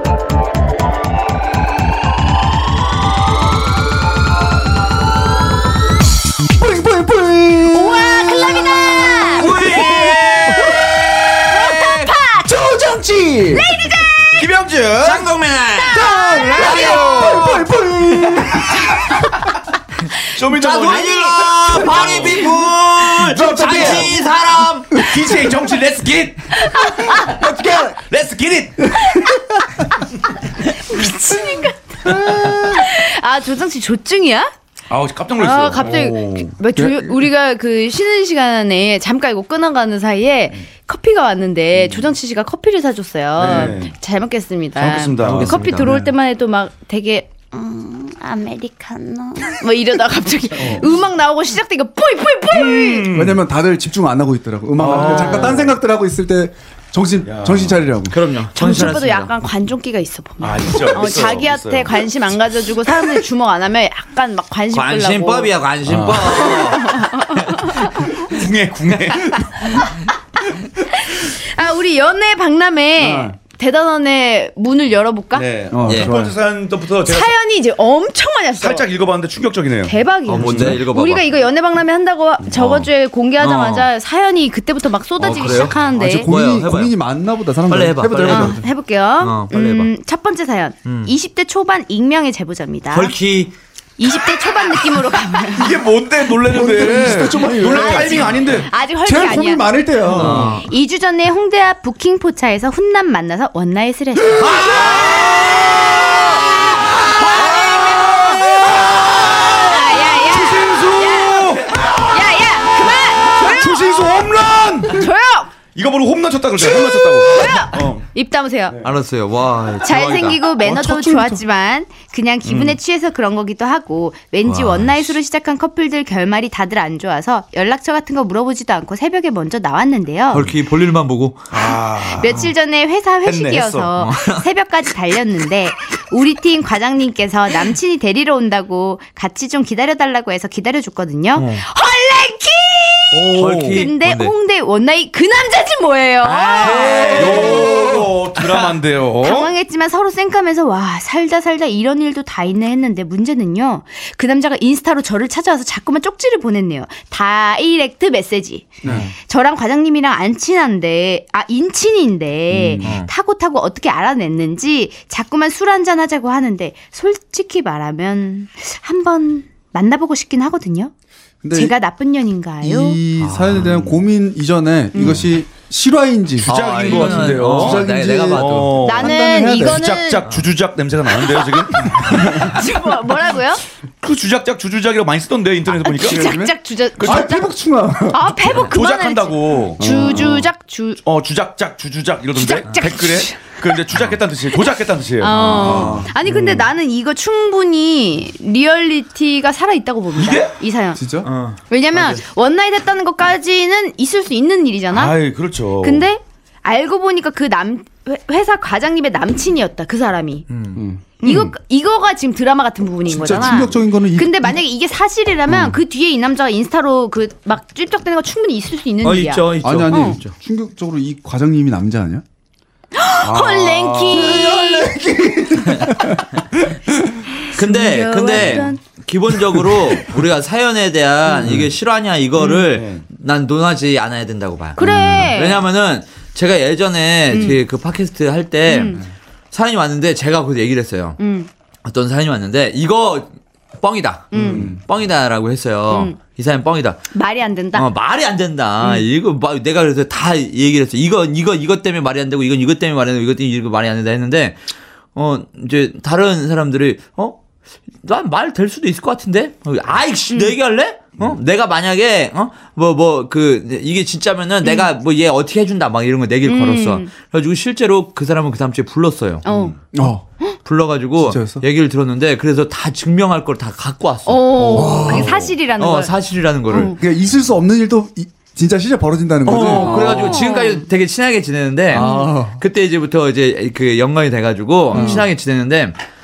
와 클럽이다 예. 조정치 김영준 장동민 라디오 뿔뿔뿔 쇼미더 자동일러 파리 피플 잔치 사람 DJ 정치 렛츠 겟 어떻게 렛츠 겟잇 아 조정치 조증이야? 아우 깜짝 놀랐어요 예. 아 갑자기 막 조, 우리가 그 쉬는 시간에 잠깐 이거 끊어가는 사이에 커피가 왔는데 조정치 씨가 커피를 사줬어요 음. 네. 잘 먹겠습니다 잘 먹겠습니다. 네. 그 먹겠습니다. 커피 들어올 때만 해도 막 되게 음 아메리카노 뭐 이러다 갑자기 어. 음악 나오고 시작되니까 뿌이 뿌이 뿌이 음. 음. 왜냐면 다들 집중 안 하고 있더라고 음악 아. 하니까 잠깐 딴 생각들 하고 있을 때 정신 정신 차리라고 그럼요 정신보다 약간 관종기가 있어 보면. 아 있죠 어, 있어요, 자기한테 있어요. 관심 안 가져주고 사람들이 주목 안 하면 약간 막 관심 끌려고. 관심법이야 관심법 아. 궁예 궁예 아 우리 연애 박람회 대단원의 문을 열어볼까? 네 어, 예. 첫 번째 사연부터 제가 사연이 이제 엄청 많이 왔어. 살짝 읽어봤는데 충격적이네요 대박이에요. 어, 뭔데? 진짜. 읽어봐봐. 어. 우리가 이거 연애 박람회 한다고 저거주에 공개하자마자 사연이 그때부터 막 쏟아지기 어, 그래요? 시작하는데. 아주 뭐야, 고민이, 해봐요. 고민이 많나 보다 사람들 빨리 해봐, 빨리 어, 해볼게요. 음, 어, 빨리 해봐. 음. 첫 번째 사연. 20대 초반 익명의 제보자입니다. 벌키 20대 초반 느낌으로 가봐요. 이게 뭔데 뭔데, 놀래는데 진짜 좀 많이 놀랄 네. 왜? 타이밍 아닌데 아직 헐게 제일 아니야. 고민 많을 때야 2주 전에 홍대 앞 부킹 포차에서 훈남 만나서 원나잇을 했어요. 아! 아, 야야야 조신수 야야 그만 조신수 홈런 조용 조용 이거 보고 홈런 쳤다 그러죠 홈런 쳤다고 어. 입 담으세요. 알았어요 와 잘생기고 어, 매너도 첫 줄부터. 좋았지만 그냥 음. 기분에 취해서 그런 거기도 하고 왠지 원나잇으로 시작한 커플들 결말이 다들 안 좋아서 연락처 같은 거 물어보지도 않고 새벽에 먼저 나왔는데요. 아. 벌키 아, 볼일만 보고 며칠 전에 회사 회식이어서 했어. 새벽까지 달렸는데 우리 팀 과장님께서 남친이 데리러 온다고 같이 좀 기다려달라고 해서 기다려줬거든요. 어. 헐랭키! 벌키 근데 홍대 원나잇 그 남자지 뭐예요? 아. 네. 요 어, 드라마인데요 어? 당황했지만 서로 쌩까면서 와 살다 살다 이런 일도 다 있네 했는데 문제는요 그 남자가 인스타로 저를 찾아와서 자꾸만 쪽지를 보냈네요 다이렉트 메시지 네. 저랑 과장님이랑 안 친한데 아 음, 인친인데 어. 타고 타고 어떻게 알아냈는지 자꾸만 술 한잔 하자고 하는데 솔직히 말하면 한번 만나보고 싶긴 하거든요 근데 제가 나쁜 년인가요? 이 사연에 대한 고민 이전에 음. 이것이 실화인지 주작인 아, 것 이거는, 같은데요. 어, 주작인지. 내- 내가 봐도 어. 판단을 해야 나는 돼. 이거는 주작작 주주작 냄새가 나는데요 지금 지금 뭐- 뭐라고요? 그 주작작 주주작이라고 많이 쓰던데 인터넷 보니까 짝짝 주저 그 아 태복충아 아 페북 그만해 조작한다고 주주작 주. 어 주작작 주주작 이러던데 주작작. 아. 댓글에 그 이제 주작했다는 뜻이에요 조작했다는 뜻이에요 어. 아니 음. 근데 나는 이거 충분히 리얼리티가 살아 있다고 봅니다. 이게? 이 사연. 진짜 어, 아, 네. 왜냐면 원나잇 했다는 것까지는 있을 수 있는 일이잖아. 아이 그렇죠 근데 알고 보니까 그 남 회사 과장님의 남친이었다 그 사람이. 음. 이거 이거가 지금 드라마 같은 부분인 음. 진짜 거잖아. 충격적인 거는 이- 음. 근데 만약에 이게 사실이라면 그 뒤에 이 남자가 인스타로 그 막 찝쩍대는 거 충분히 있을 수 있는 어 일이야. 있죠 있죠 아니 아니 어. 충격적으로 이 과장님이 남자 아니야? 헐랭키. 근데 숨겨왔던- 근데 기본적으로 우리가 사연에 대한 음. 이게 실화냐 이거를 난 논하지 않아야 된다고 봐요. 그래. 음, 음. 왜냐면은 제가 예전에 뒤에 그 팟캐스트 할 때 사연이 왔는데 제가 그 얘기를 했어요. 음. 어떤 사연이 왔는데 이거 뻥이다. 음. 뻥이다라고 했어요. 음. 이 사연 뻥이다. 말이 안 된다. 어, 말이 안 된다. 이거 막 내가 그래서 다 얘기를 했어. 이거 이거 이것 때문에 말이 안 되고 이건 이것 때문에 말이 안 되고 이것 때문에 이거 말이 안 된다 했는데 어 이제 다른 사람들이 어난 말 될 수도 있을 것 같은데 어, 아이씨 내 얘기할래? 어 음. 내가 만약에 어 뭐 뭐 그 이게 진짜면은 내가 뭐 얘 어떻게 해준다 막 이런 거 내기를 걸었어. 그래가지고 실제로 그 사람은 그 다음 주에 음. 불렀어요. 어. 어 불러가지고 진짜였어? 얘기를 들었는데 그래서 다 증명할 걸 다 갖고 왔어. 오, 그게 사실이라는 어, 걸. 사실이라는 거를. 그러니까 있을 수 없는 일도 이- 진짜 실제 벌어진다는 거지. 어, 그래가지고 지금까지 되게 친하게 지내는데 아. 음. 그때 이제부터 이제 그 연관이 돼가지고 친하게 지내는데